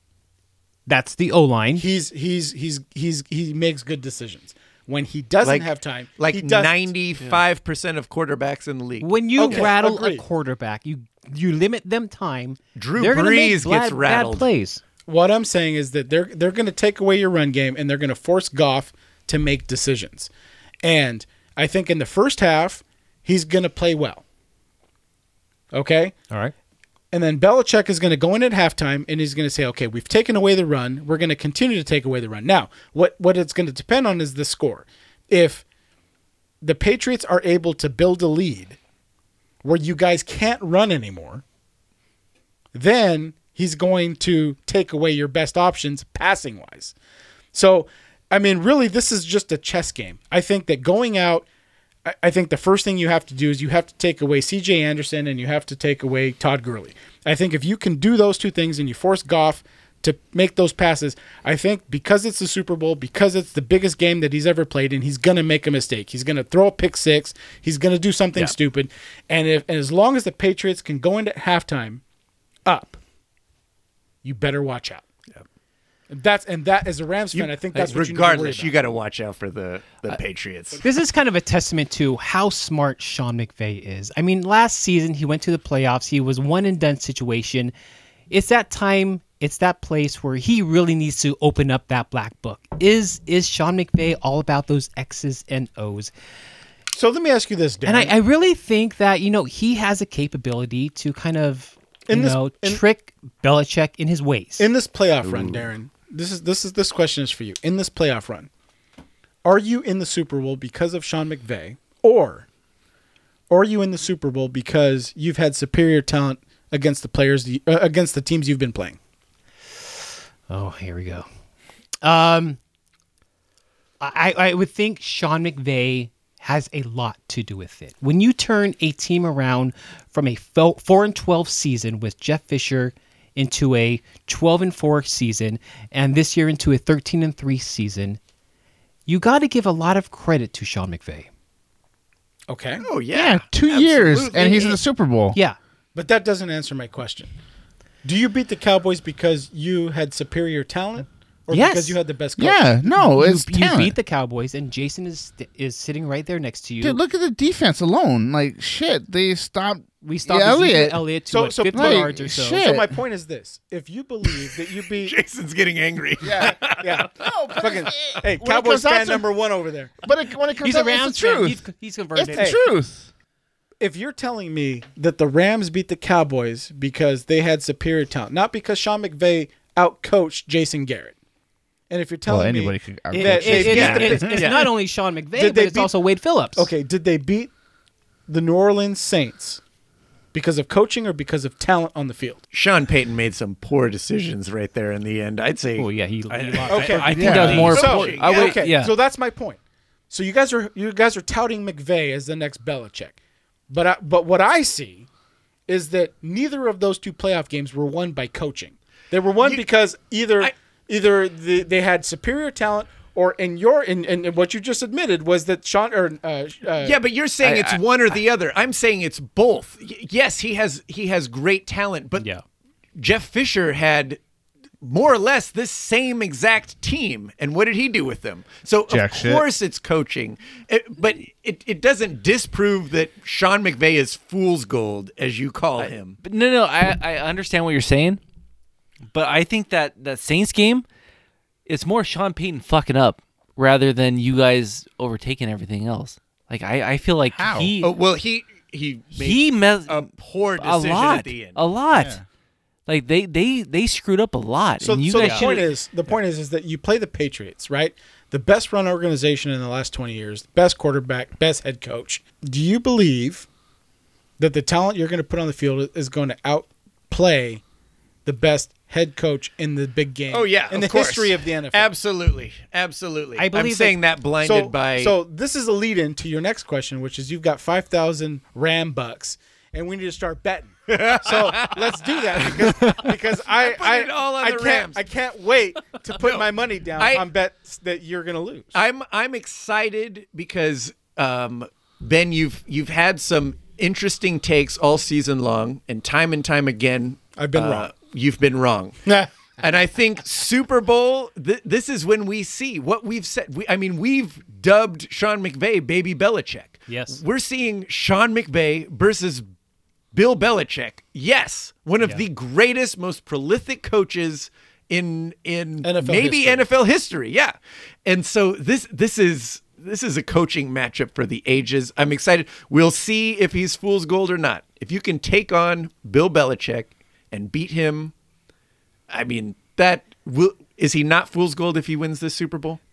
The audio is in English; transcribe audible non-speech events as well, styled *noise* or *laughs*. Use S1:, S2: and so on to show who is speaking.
S1: That's the O line.
S2: He's he's he's he's he makes good decisions. When he doesn't
S3: Like-
S2: have time, he
S3: like
S2: doesn't.
S3: ninety-five percent of quarterbacks in the league.
S1: When you
S2: Okay,
S1: rattle
S2: agreed.
S1: a quarterback, you you limit them time.
S3: Drew
S1: They're gonna make
S3: Brees
S1: bad-
S3: gets rattled.
S1: Bad plays.
S2: What I'm saying is that they're they're going to take away your run game and they're going to force Goff to make decisions. And I think in the first half, he's going to play well. Okay?
S1: All right.
S2: And then Belichick is going to go in at halftime and he's going to say, okay, we've taken away the run. We're going to continue to take away the run. Now, what, what it's going to depend on is the score. If the Patriots are able to build a lead where you guys can't run anymore, then he's going to take away your best options passing wise. So, I mean, really, this is just a chess game. I think that going out, I- I think the first thing you have to do is you have to take away CJ Anderson and you have to take away Todd Gurley. I think if you can do those two things and you force Goff to make those passes, I think because it's the Super Bowl, because it's the biggest game that he's ever played, and he's going to make a mistake. He's going to throw a pick six. He's going to do something stupid. And, if, and as long as the Patriots can go into halftime up, you better watch out. And That's and that as a Rams fan, I think that's what
S3: regardless, you,
S2: You,
S3: got
S2: need to worry about.
S3: to watch out for the the Patriots.
S1: This is kind of a testament to how smart Sean McVay is. I mean, last season he went to the playoffs. He was one and done situation. It's that time. It's that place where he really needs to open up that black book. Is is Sean McVay all about those X's and O's?
S2: So let me ask you this, Dan.
S1: And I, I really think that you know he has a capability to kind of you
S2: In this-
S1: know
S2: in-
S1: trick Belichick in his ways.
S2: in this playoff run, Darren, this is this is this question is for you. In this playoff run, are you in the Super Bowl because of Sean McVay, or are you in the Super Bowl because you've had superior talent against the players the- uh, against the teams you've been playing?
S1: Oh, here we go. Um, I, I would think Sean McVay has a lot to do with it. When you turn a team around from a fo- four and twelve season with Jeff Fisher into a twelve and four season, and this year into a thirteen and three season, you got to give a lot of credit to Sean McVay.
S2: Okay,
S3: Oh yeah,
S4: Yeah, two years, and
S3: *laughs*
S4: he's in the Super Bowl.
S1: Yeah,
S2: but that doesn't answer my question. Do you beat the Cowboys because you had superior talent, or
S1: Yes.
S2: because you had the best? Coach?
S4: Yeah, no,
S1: you,
S4: it's
S1: you
S4: talent.
S1: beat the Cowboys, and Jason is is sitting right there next to you.
S4: Dude, look at the defense alone. Like shit, they stopped.
S1: we stopped
S4: Yeah,
S1: Elliot.
S4: Elliott.
S1: Elliott to
S2: So-
S1: what,
S2: so
S1: 50
S4: like,
S1: yards or so.
S4: shit.
S2: So my point is this: if you believe that you
S4: *laughs*
S2: beat,
S3: Jason's getting angry.
S2: yeah, yeah, Oh, fucking, hey,
S4: when Oh, it comes
S2: Cowboys
S4: down
S2: fan
S4: to-
S2: number one over there.
S4: But it, when it comes
S1: He's
S4: out,
S1: a Rams
S4: it's the
S1: fan.
S4: truth.
S1: He's, he's converted.
S4: it's the
S2: Hey.
S4: truth.
S2: If you're telling me that the Rams beat the Cowboys because they had superior talent, not because Sean McVay outcoached Jason Garrett, and if you're telling
S4: Well, anybody
S2: me,
S4: could.
S1: It-
S2: that
S1: it-
S2: they
S1: it-
S2: beat
S1: it's-
S2: the-
S1: it's- it's
S3: Yeah.
S1: not only Sean McVay,
S2: Did
S1: but
S2: they
S1: it's
S2: beat-
S1: also Wade Phillips.
S2: okay, did they beat the New Orleans Saints because of coaching or because of talent on the field?
S3: Sean Payton made some poor decisions right there in the end. I'd say.
S1: Oh yeah, he. he lost.
S2: Okay,
S5: I think that was more
S2: So,
S5: important. I would-
S2: okay,
S5: yeah.
S2: so that's my point. So you guys are you guys are touting McVay as the next Belichick, but I, but what I see is that neither of those two playoff games were won by coaching. They were won because either
S3: I-
S2: either the, they had superior talent. Or in your in, in what you just admitted was that Sean or uh, uh,
S3: Yeah, but you're saying it's one or the other. I'm saying it's both. Y- yes, he has he has great talent, but
S1: Yeah.
S3: Jeff Fisher had more or less this same exact team, and what did he do with them? So
S4: Jack
S3: of
S4: shit.
S3: course it's coaching, It- but it, it doesn't disprove that Sean McVay is fool's gold, as you call him.
S5: But no, no, I, I understand what you're saying, but I think that that Saints game, it's more Sean Payton fucking up rather than you guys overtaking everything else. Like I, I feel like
S4: How?
S5: he
S3: Oh, well, he he made
S5: he messed
S3: a poor
S5: a
S3: decision
S5: lot,
S3: at the end.
S5: a lot. Like they they they screwed up a lot.
S2: So,
S5: and you
S2: so the
S5: guys
S2: point
S5: should've-
S2: is, the point is, is that you play the Patriots, right? The best run organization in the last twenty years, best quarterback, best head coach. Do you believe that the talent you're going to put on the field is going to outplay the best head coach in the big game.
S3: Oh yeah,
S2: in
S3: of
S2: the
S3: course.
S2: history of the NFL.
S3: Absolutely, absolutely.
S1: I believe
S3: am saying that blinded
S2: so,
S3: by.
S2: so this is a lead in to your next question, which is you've got five thousand Ram bucks, and we need to start betting.
S3: *laughs*
S2: so let's do that because because I
S3: putting
S2: I,
S3: it all on
S2: I
S3: the
S2: can't
S3: Rams.
S2: I can't wait to put my money down
S3: I-
S2: on bets that you're gonna lose.
S3: I'm I'm excited because um, Ben, you've you've had some interesting takes all season long, and time and time again, Uh,
S2: I've been wrong.
S3: You've been
S2: *laughs*
S3: wrong.
S2: That's
S3: and I think Super Bowl. Th- this is when we see what we've said. We, I mean, we've dubbed Sean McVay "Baby Belichick."
S1: Yes.
S3: we're seeing Sean McVay versus Bill Belichick. Yes, one of the greatest, most prolific coaches in in
S2: NFL
S3: maybe
S2: history.
S3: NFL history. Yeah, and so this this is. This is a coaching matchup for the ages. I'm excited. We'll see if he's fool's gold or not. If you can take on Bill Belichick and beat him I mean, that will is he not fool's gold if he wins this Super Bowl?